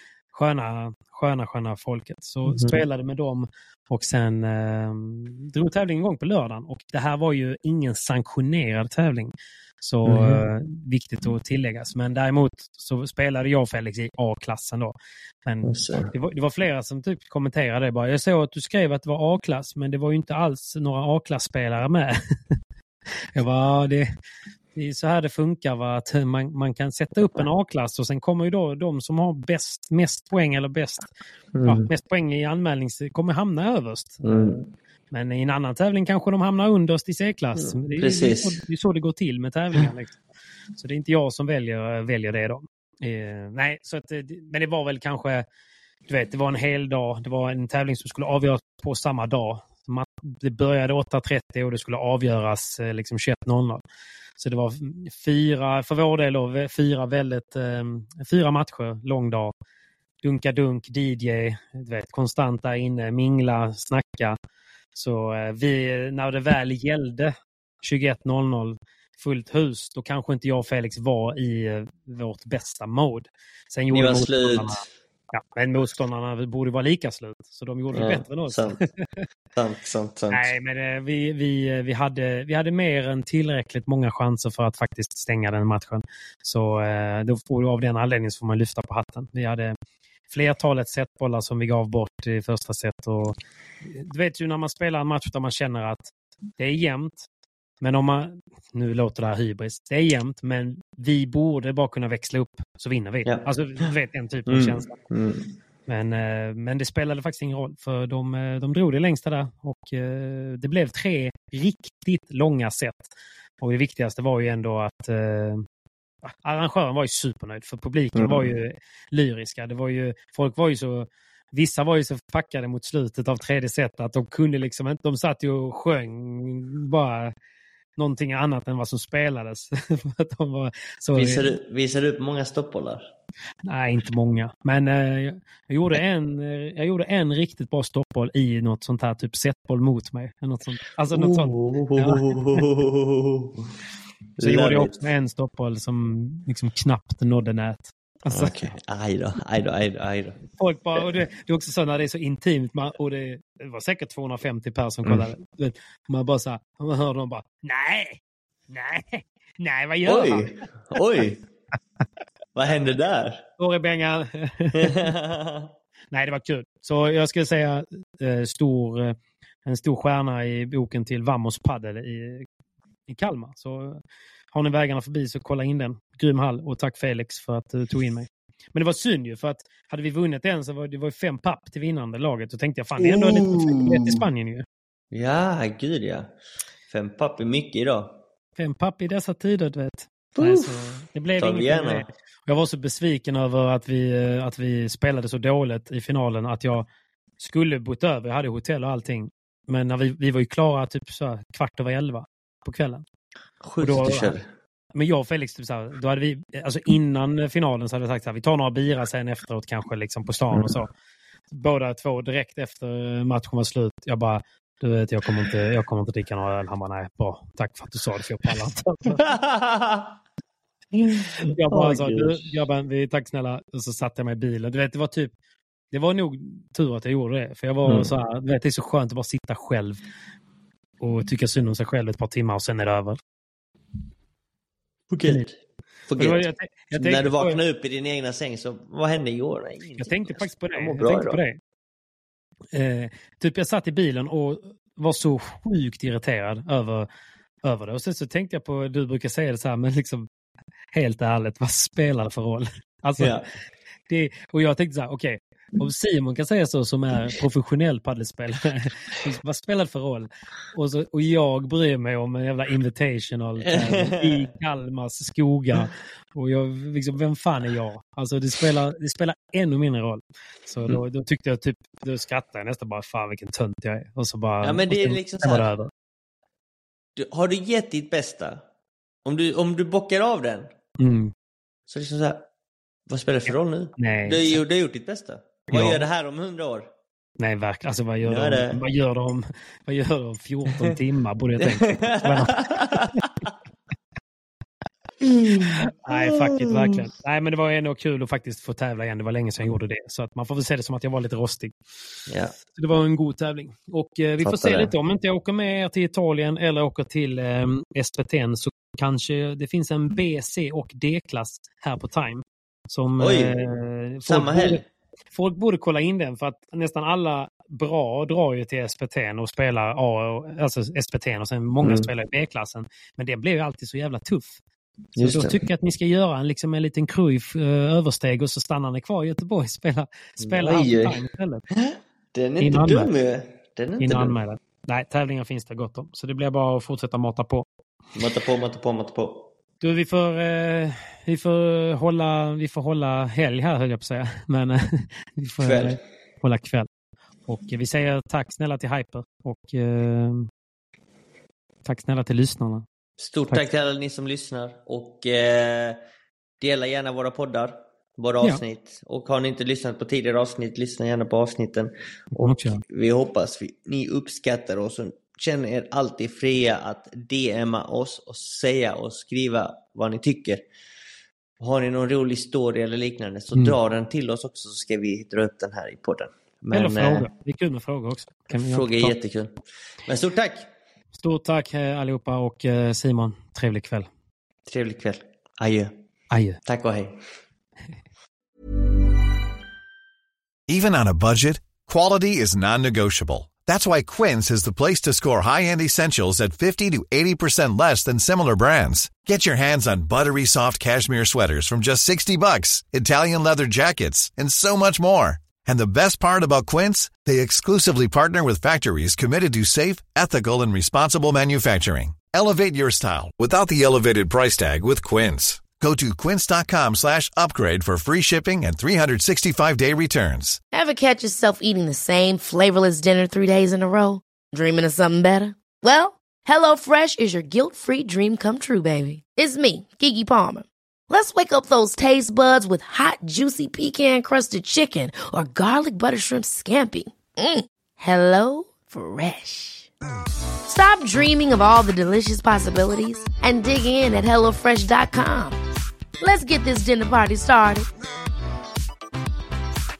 sköna, sköna, sköna folket. Så Mhm. spelade med dem och sen eh, drog tävlingen igång på lördagen. Och det här var ju ingen sanktionerad tävling. Så Mhm. eh, viktigt att tilläggas. Men däremot så spelade jag och Felix i A-klassen då. Men det var, det var flera som typ kommenterade det bara. Jag såg att du skrev att det var A-klass, men det var ju inte alls några A-klassspelare med. jag bara, ja, det, det är så här det funkar. Va? Att man, man kan sätta upp en A-klass och sen kommer ju då de som har bäst, mest poäng eller bäst, ja, Mm. mest poäng i anmälnings kommer hamna överst. Mm. Men i en annan tävling kanske de hamnar underst i C-klass. Mm, det, är- precis. det, är så, det är så det går till med tävlingar. Liksom. Så det är inte jag som väljer, väljer det då. Eh, nej, så att, eh, men det var väl kanske, du vet, det var en hel dag. Det var en tävling som skulle avgöras på samma dag. Det började 8.30 och det skulle avgöras eh, liksom 21.00. Så det var fyra, för vår del då, fyra väldigt, eh, fyra matcher, lång dag. Dunka dunk, DJ, vet, konstant där inne, mingla, snacka. Så eh, vi, när det väl gällde 21.00 fullt hus, då kanske inte jag och Felix var i eh, vårt bästa mode. Sen Ni gjorde var motståndarna- slut. Ja, men motståndarna borde vara lika slut, så de gjorde det Ja, bättre än oss. sant. Sant, sant, sant. Nej, men eh, vi, vi, eh, vi, hade, vi hade mer än tillräckligt många chanser för att faktiskt stänga den matchen. Så eh, då får, av den anledningen så får man lyfta på hatten. Vi hade flertalet setbollar som vi gav bort i första set. Och, du vet ju när man spelar en match där man känner att det är jämnt. Men om man, nu låter det här hybris, det är jämnt men vi borde bara kunna växla upp så vinner vi. Ja. Alltså, du vet en typ av Mm. känsla. Mm. Men, eh, men det spelade faktiskt ingen roll för de, eh, de drog det längsta där och eh, det blev tre riktigt långa set. Och det viktigaste var ju ändå att eh, arrangören var ju supernöjd för publiken Mm. var ju lyriska. Det var ju, folk var ju så Vissa var ju så packade mot slutet av tredje set att de kunde liksom inte, de satt ju och sjöng bara någonting annat än vad som spelades. Att de var så, Visar, du, visar du upp många stoppbollar? Nej, inte många. Men eh, jag, gjorde en, eh, jag gjorde en riktigt bra stoppboll i något sånt här, typ setboll mot mig. Något sånt. Alltså något sånt. Så gjorde jag också en stoppboll som liksom knappt nådde nät. Alltså, Okej, aj då, aj då, aj då, aj då. folk bara, och det, det är också så när det är så intimt man, och det, det var säkert 250 personer som Mm. kollade. Vet, Man bara så här, man hör dem bara nej, nej, nej vad gör han? Oj, oj. Vad hände där? Årebengan. Nej, det var kul. Så jag skulle säga eh, stor, eh, en stor stjärna i boken till Vamos Padel i, i Kalmar. Så har ni vägarna förbi så kolla in den. Grym hall och tack Felix för att du tog in mig. Men det var synd ju för att hade vi vunnit den så var det var fem papp till vinnande laget. Då tänkte jag fan det är ändå lite Ooh. fett i Spanien ju. ja, gud ja. Fem papp är mycket idag. Fem papp i dessa tider du vet. Nej, så det blev vi inget med. Jag var så besviken över att vi, eh, att vi spelade så dåligt i finalen att jag skulle bott över. Jag hade hotell och allting. Men när vi, vi var ju klara typ så kvart över elva på kvällen. Sjukt då-. Men jag och Felix, typ så här, då hade vi, alltså innan finalen så hade vi sagt att vi tar några bira sen efteråt kanske liksom på stan och så. Båda två direkt efter matchen var slut. Jag bara, du vet jag kommer inte, jag kommer inte dricka några öl. Han bara, nej bra, tack för att du sa det för jag pallar inte. Jag bara Åh, sa, du, jag bara, vi, tack snälla. Och så satte jag mig i bilen. Du vet, det var typ, det var nog tur att jag gjorde det. För jag var Mm. så här, du vet, det är så skönt att bara sitta själv och tycka synd om sig själv ett par timmar och sen är det över. Och det var- Forget. jag, tänk- jag När du på- vaknade upp i din egna säng så, vad hände igår? Ingenting. Jag tänkte faktiskt på det. Jag Jag tänkte på det. Eh, typ jag satt i bilen och var så sjukt irriterad över, över det. Och sen så tänkte jag på, du brukar säga det så här, men liksom helt ärligt, vad spelar det för roll? Alltså, Ja. det, och jag tänkte så här, okej, om Simon kan säga så som är professionell paddelspelare, vad spelar det för roll? Och, så, och jag bryr mig om en jävla invitational i Kalmars skogar. Och jag, liksom, vem fan är jag? Alltså det spelar, det spelar ännu mindre roll. Så då, då tyckte jag typ, då skrattade jag nästan bara, fan vilken tönt jag är. Och så bara, Ja, men det är liksom så här-. Du, har du gett ditt bästa? Om du, om du bockar av den, Mm. så liksom så här, vad spelar det för roll nu? Nej, Du, har ju- du har gjort ditt bästa. Vad Ja. gör det här om hundra år? nej verkligen. Alltså vad gör, de, det- vad, gör de, vad gör de om 14 timmar borde jag tänka. Nej, fuck it, verkligen. Nej, men det var ändå kul att faktiskt få tävla igen. Det var länge sedan jag gjorde det. Så att man får väl se det som att jag var lite rostig. Så det var en god tävling. Och eh, vi får Fattar se det. lite om inte jag åker med er till Italien eller åker till eh, SVT så kanske det finns en B, C och D-klass här på Time. Som, Oj, eh, Samma helg. Folk borde kolla in den för att nästan alla bra drar ju till SPT och spelar A, och- alltså SPT och sen många Mm. spelar i B-klassen. Men det blev ju alltid så jävla tuff. Så Just då det. tycker jag att ni ska göra en, liksom en liten Cruyff eh, översteg och så stannar ni kvar i Göteborg och spelar, spelar istället. Den är In inte dum ju. Den är inte dum. Nej, tävlingar finns det gott om. Så det blir bara att fortsätta mata på. Matta på, matta på, matta på. Du, vi får, eh, vi får, hålla, vi får hålla helg här höll jag på att säga. Men eh, vi får Kväll. hålla kväll. Och vi säger tack snälla till Hyper. Och eh, tack snälla till lyssnarna. Stort Tack. tack till alla ni som lyssnar och eh, dela gärna våra poddar, våra Ja. avsnitt. Och har ni inte lyssnat på tidigare avsnitt, lyssna gärna på avsnitten. Och vi hoppas vi, ni uppskattar oss känner er alltid fria att DMa oss och säga och skriva vad ni tycker. Har ni någon rolig story eller liknande så Mm. dra den till oss också så ska vi dra upp den här i podden. Eller eh, frågor. Det är kul med frågor också. Fråga är jättekul. Men stort tack! Stort tack eh, allihopa och eh, Simon, trevlig kväll. Trevlig kväll. Adjö. Adjö. Tack och hej. Even on a budget, quality is non-negotiable. That's why Quince is the place to score high-end essentials at 50 to 80% less than similar brands. Get your hands on buttery soft cashmere sweaters from just 60 bucks, Italian leather jackets, and so much more. And the best part about Quince, they exclusively partner with factories committed to safe, ethical, and responsible manufacturing. Elevate your style without the elevated price tag with Quince. Go to quince.com slash upgrade for free shipping and 365-day returns. Ever catch yourself eating the same flavorless dinner three days in a row? Dreaming of something better? Well, HelloFresh is your guilt-free dream come true, baby. It's me, Kiki Palmer. Let's wake up those taste buds with hot, juicy pecan-crusted chicken or garlic butter shrimp scampi. Mm. Hello Fresh. Stop dreaming of all the delicious possibilities and dig in at HelloFresh.com. Let's get this dinner party started.